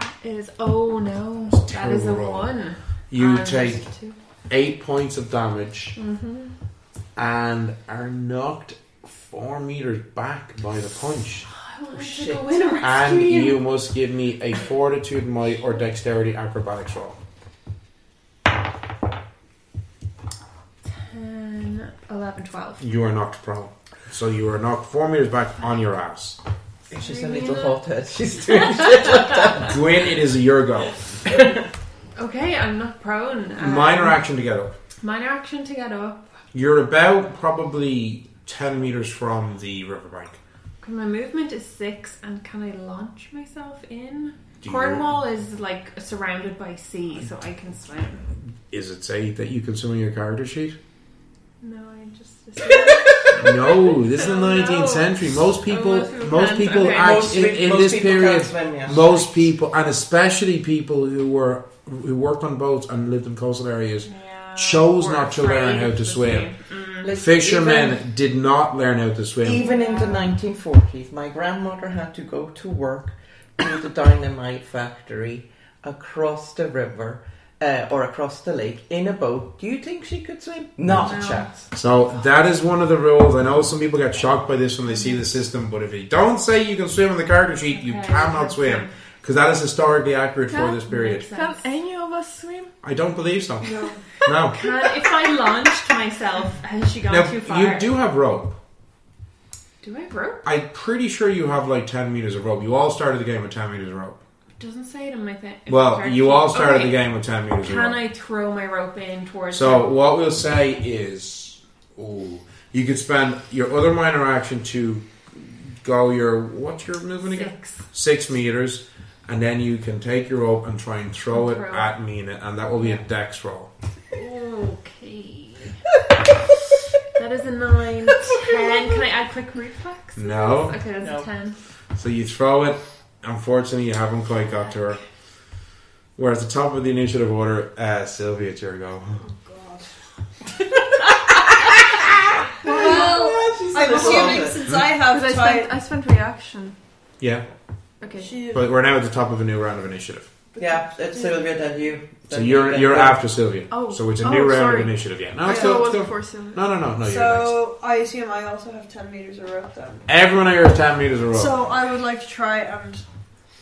It is. Oh no. It's a That is a terrible roll. one. You And take two. eight points of damage and are knocked four meters back by the punch. Oh, I want to shit. go in and rescue And you. you must give me a fortitude, might, or dexterity acrobatics roll. 10, 11, 12. You are knocked prone. So you are knocked four meters back on your ass. She's a little hothead. She's doing shit. Gwyn, it is your go. Okay, I'm not prone. Um, Minor action to get up. Minor action to get up. You're about probably 10 meters from the riverbank. Okay, my movement is six, and can I launch myself in? Do you- Cornwall is like surrounded by sea, so I can swim. Is it say that you can swim in your character sheet? No, I just. No, this is the 19th No. century. Most people, most people most can't. people Okay. act Most in, pe- in most this people period. can't swim, yeah. Most people, and especially people who were who worked on boats and lived in coastal areas, Yeah. Chose Or not to learn afraid how of to the swim. Listen, fishermen did not learn how to swim. Even, even in the 1940s, my grandmother had to go to work to the dynamite factory across the river uh, or across the lake in a boat. Do you think she could swim? Not No. a chance. So that is one of the rules. I know some people get shocked by this when they see the system, but if you don't say you can swim on the character sheet, you Okay. cannot swim because that is historically accurate for That this period. makes Can sense. any of us swim? I don't believe so. No. No. Can- if I launched myself, has she gone Now too far? you do have rope. Do I rope? I'm pretty sure you have like ten meters of rope. You all started the game with ten meters of rope. Doesn't say it in my thing. Well, Sorry. you all started Okay. the game with ten meters Can of rope. I throw my rope in towards? So what we'll say is, ooh, you could spend your other minor action to go your what's your movement again? six? six meters, and then you can take your rope and try and throw it Throw. at Mina, and that will be a dex roll. Okay. that is a nine. ten. Can I add quick reflex? No. Okay, that's No. a ten. So you throw it. Unfortunately, you haven't quite got to her. We're at the top of the initiative order. Uh, Sylvia, it's your go. Oh, God. Yeah, she's I'm in a assuming closet. since I have Because I time. spent, I spent reaction. Yeah, Okay. She, but we're now at the top of a new round of initiative. Yeah, it's Sylvia than you. So Then you're then you're you. after Sylvia. Oh. So it's a Oh, new round sorry. oh, of initiative. Yeah. No, I it's Yeah. thought it still, was it's still. before silver. No, no, no, no. You're next. so I assume I also have 10 meters of rope then. Everyone here is ten meters away. So I would like to try and